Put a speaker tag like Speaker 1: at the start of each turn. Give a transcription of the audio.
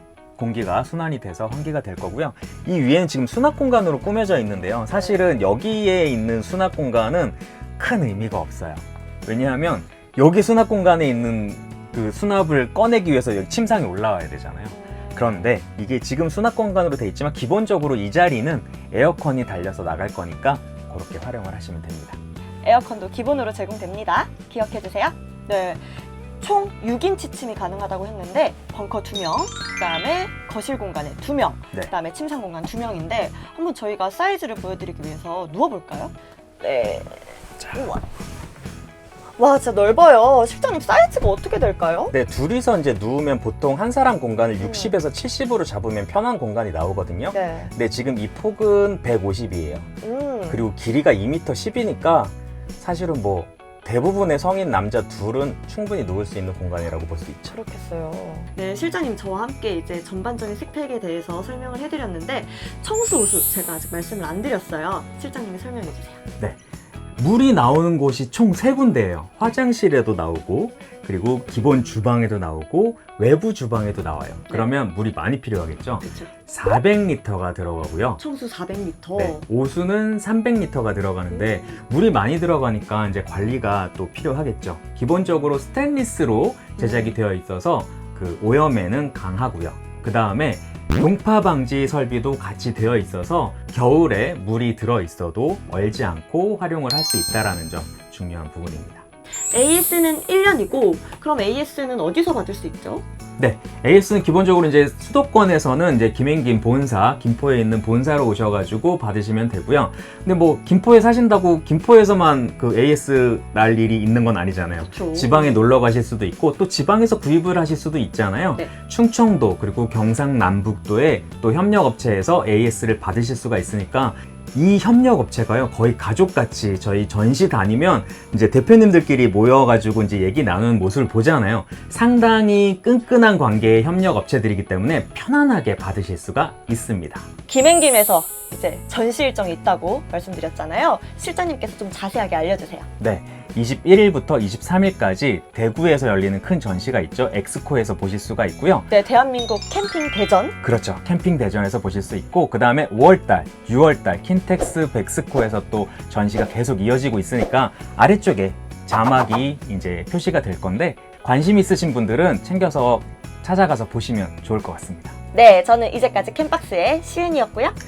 Speaker 1: 공기가 순환이 돼서 환기가 될 거고요. 이 위에는 지금 수납 공간으로 꾸며져 있는데요. 사실은 여기에 있는 수납 공간은 큰 의미가 없어요. 왜냐하면 여기 수납 공간에 있는 그 수납을 꺼내기 위해서 여기 침상에 올라와야 되잖아요. 그런데 이게 지금 수납 공간으로 돼 있지만 기본적으로 이 자리는 에어컨이 달려서 나갈 거니까 그렇게 활용을 하시면 됩니다.
Speaker 2: 에어컨도 기본으로 제공됩니다. 기억해 주세요. 네. 총 6인치 침이 가능하다고 했는데 벙커 2명, 그다음에 거실 공간에 2명,
Speaker 1: 네.
Speaker 2: 그다음에 침상 공간 2명인데 한번 저희가 사이즈를 보여드리기 위해서 누워볼까요? 네. 우와. 와 진짜 넓어요. 실장님 사이즈가 어떻게 될까요?
Speaker 1: 네, 둘이서 이제 누우면 보통 한 사람 공간을
Speaker 2: 음.
Speaker 1: 60에서 70으로 잡으면 편한 공간이 나오거든요.
Speaker 2: 네.
Speaker 1: 근데 지금 이 폭은 150이에요.
Speaker 2: 음.
Speaker 1: 그리고 길이가 2m 10이니까 사실은 뭐 대부분의 성인 남자 둘은 충분히 누울 수 있는 공간이라고 볼 수 있죠.
Speaker 2: 그렇겠어요. 네, 실장님 저와 함께 이제 전반적인 스펙에 대해서 설명을 해드렸는데 청수 호수 제가 아직 말씀을 안 드렸어요. 실장님이 설명해 주세요.
Speaker 1: 물이 나오는 곳이 총 세 군데예요. 화장실에도 나오고 그리고 기본 주방에도 나오고 외부 주방에도 나와요. 그러면 물이 많이 필요하겠죠.
Speaker 2: 그렇죠.
Speaker 1: 400리터가 들어가고요.
Speaker 2: 청수 400리터.
Speaker 1: 네, 오수는 300리터가 들어가는데 물이 많이 들어가니까 이제 관리가 또 필요하겠죠. 기본적으로 스테인리스로 제작이 되어 있어서 그 오염에는 강하고요. 그 다음에 동파 방지 설비도 같이 되어 있어서 겨울에 물이 들어 있어도 얼지 않고 활용을 할 수 있다라는 점 중요한 부분입니다.
Speaker 2: AS는 1년이고 그럼 AS는 어디서 받을 수 있죠?
Speaker 1: 네, AS는 기본적으로 이제 수도권에서는 이제 김행김 본사, 김포에 있는 본사로 오셔가지고 받으시면 되고요. 근데 뭐 김포에 사신다고 김포에서만 그 AS 날 일이 있는 건 아니잖아요.
Speaker 2: 그렇죠.
Speaker 1: 지방에 놀러 가실 수도 있고 또 지방에서 구입을 하실 수도 있잖아요.
Speaker 2: 네.
Speaker 1: 충청도 그리고 경상남북도에 또 협력업체에서 AS를 받으실 수가 있으니까 이 협력업체가요 거의 가족같이 저희 전시 다니면 이제 대표님들끼리 모여가지고 이제 얘기 나누는 모습을 보잖아요. 상당히 끈끈한 관계의 협력업체들이기 때문에 편안하게 받으실 수가 있습니다.
Speaker 2: 김행김에서 이제 전시 일정이 있다고 말씀드렸잖아요. 실장님께서 좀 자세하게 알려주세요.
Speaker 1: 네. 21일부터 23일까지 대구에서 열리는 큰 전시가 있죠. 엑스코에서 보실 수가 있고요.
Speaker 2: 네, 대한민국 캠핑 대전.
Speaker 1: 그렇죠. 캠핑 대전에서 보실 수 있고 그 다음에 5월달, 6월달 킨텍스 백스코에서 또 전시가 계속 이어지고 있으니까 아래쪽에 자막이 이제 표시가 될 건데 관심 있으신 분들은 챙겨서 찾아가서 보시면 좋을 것 같습니다.
Speaker 2: 네, 저는 이제까지 캠박스의 시은이었고요.